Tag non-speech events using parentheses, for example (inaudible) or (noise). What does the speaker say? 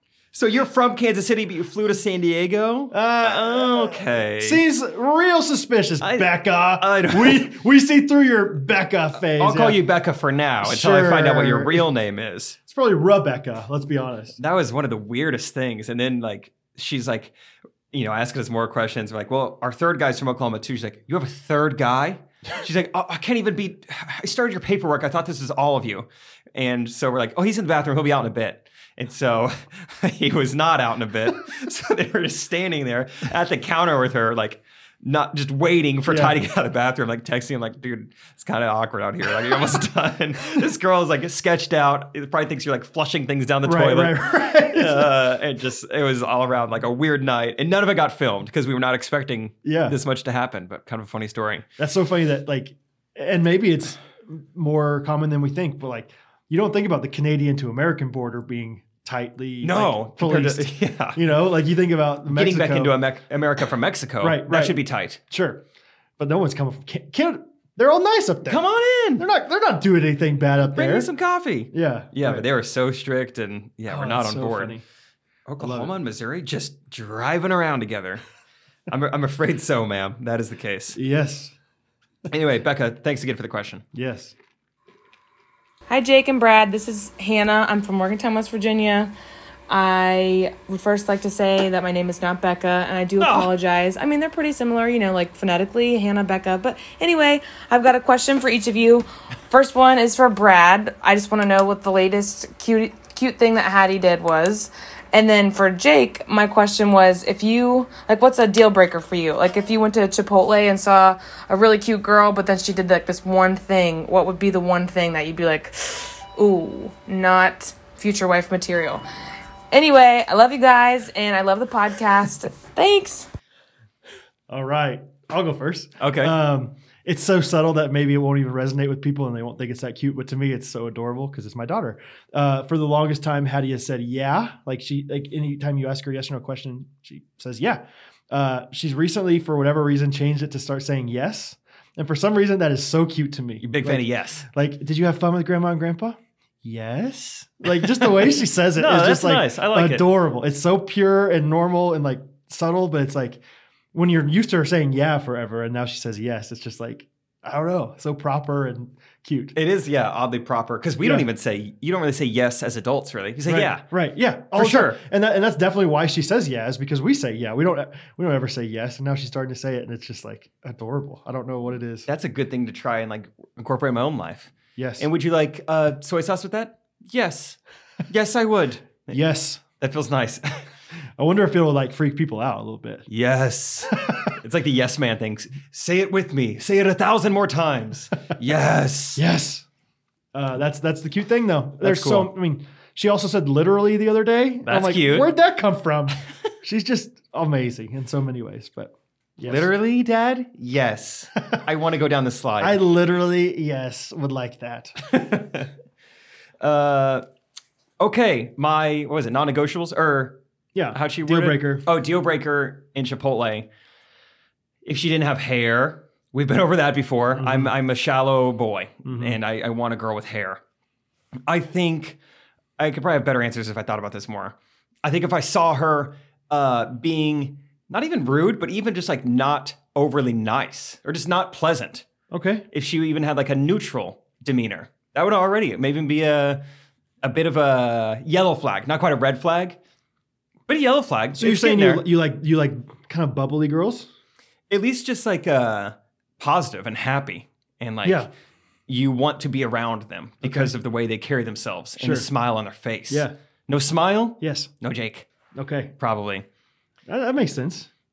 So you're from Kansas City, but you flew to San Diego. Uh, okay. Seems real suspicious, I- Becca. I don't- (laughs) we we see through your Becca phase. I'll call yeah. you Becca for now until I find out what your Sure. real name is. It's probably Rebecca. Let's be honest. That was one of the weirdest things. And then like she's like, you know, asking us more questions. We're like, well, our third guy's from Oklahoma too. She's like, you have a third (laughs) guy? She's like, oh, I can't even be. I started your paperwork. I thought this was all of you. And so we're like, oh, he's in the bathroom. He'll be out in a bit. And so (laughs) he was not out in a (laughs) bit. so they were just standing there at the counter with her, like, not just waiting for Yeah. Ty to get out of the bathroom, like texting him, like, dude, it's kind of awkward out here. Like, you're almost (laughs) done. this girl is like sketched out. It probably thinks you're like flushing things down the Right, toilet right, right. (laughs) uh, it just it was all around like a weird night, and none of it got filmed because we were not expecting Yeah. this much to happen. But kind of a funny story. That's so funny that like, and maybe it's more common than we think, but like, you don't think about the Canadian to American border being tightly No, like, compared to- (laughs) policed. yeah, you know, like you think about getting Mexico. back into Ame- America from Mexico, Right, That right. should be tight. sure, but no one's coming from Can- Canada. They're all nice up there. Come on in, they're not they're not doing anything bad up bring there. me some coffee. yeah, Yeah, right. but they were so strict, and yeah, Oh, we're not that's on so board. funny. Oklahoma and Missouri just driving around (laughs) together. I'm, I'm afraid so, ma'am. That is the case. Yes, Anyway, Becca, thanks again for the question. yes. Hi, Jake and Brad. This is Hannah. I'm from Morgantown, West Virginia. I would first like to say that my name is not Becca, and I do apologize. I mean, they're pretty similar, you know, like phonetically, Hannah, Becca. But anyway, I've got a question for each of you. First one is for Brad. I just want to know what the latest cute, cute thing that Hattie did was. And then for Jake, my question was if you, like, what's a deal breaker for you? Like, if you went to Chipotle and saw a really cute girl, but then she did, like, this one thing, what would be the one thing that you'd be like, ooh, not future wife material? Anyway, I love you guys and I love the podcast. Thanks. All right. I'll go first. Okay. Um, it's so subtle that maybe it won't even resonate with people and they won't think it's that cute. But to me, it's so adorable because it's my daughter. Uh, for the longest time, Hattie has said, yeah. Like she, like anytime you ask her yes or no question, she says, yeah. Uh, she's recently, for whatever reason, changed it to start saying yes. And for some reason, that is so cute to me. You big like, fan of yes? Like, did you have fun with grandma and grandpa? Yes. Like just the (laughs) way she says it No, is that's just like, nice. I like it. adorable. It's so pure and normal and like subtle, but it's like when you're used to her saying yeah forever and now she says yes, it's just like I don't know, so proper and cute. It is, yeah, oddly proper because we don't Yeah. even say you don't really say yes as adults, really. You say Right, yeah. Right. Yeah. all For the time. sure. And that, and that's definitely why she says yeah is because we say yeah. We don't we don't ever say yes and now she's starting to say it and it's just like adorable. I don't know what it is. That's a good thing to try and like incorporate in my own life. yes. And would you like uh, soy sauce with that? Yes, yes, I would. yes. That feels nice. (laughs) I wonder if it'll like freak people out a little bit. yes, it's like the yes man thing. Say it with me. Say it a thousand more times. (laughs) Yes. Yes. Uh, that's that's the cute thing though. There's so cool. I mean, she also said literally the other day. I'm That's like, cute. Where'd that come (laughs) from? She's just amazing in so many ways. But yes. Literally, Dad. Yes. I want to go down the slide. I literally yes would like that. uh, okay, my what was it? Non-negotiables Er, or (laughs) Yeah, how'd she word deal it? breaker? Oh, deal breaker in Chipotle. If she didn't have hair, we've been (laughs) over that before. Mm-hmm. I'm I'm a shallow boy, and I, I want a girl with hair. I think I could probably have better answers if I thought about this more. I think if I saw her uh, being not even rude, but even just like not overly nice or just not pleasant, Okay, if she even had like a neutral demeanor. That would already maybe be a a bit of a yellow flag, not quite a red flag, but a yellow flag. so you're It's saying getting you, there. you like you like kind of bubbly girls? at least just like uh, positive and happy, and like Yeah. you want to be around them because of the way they carry themselves and Sure. the smile on their face. Yeah. no smile, Yes. no Jake, Okay, probably. that, that makes sense.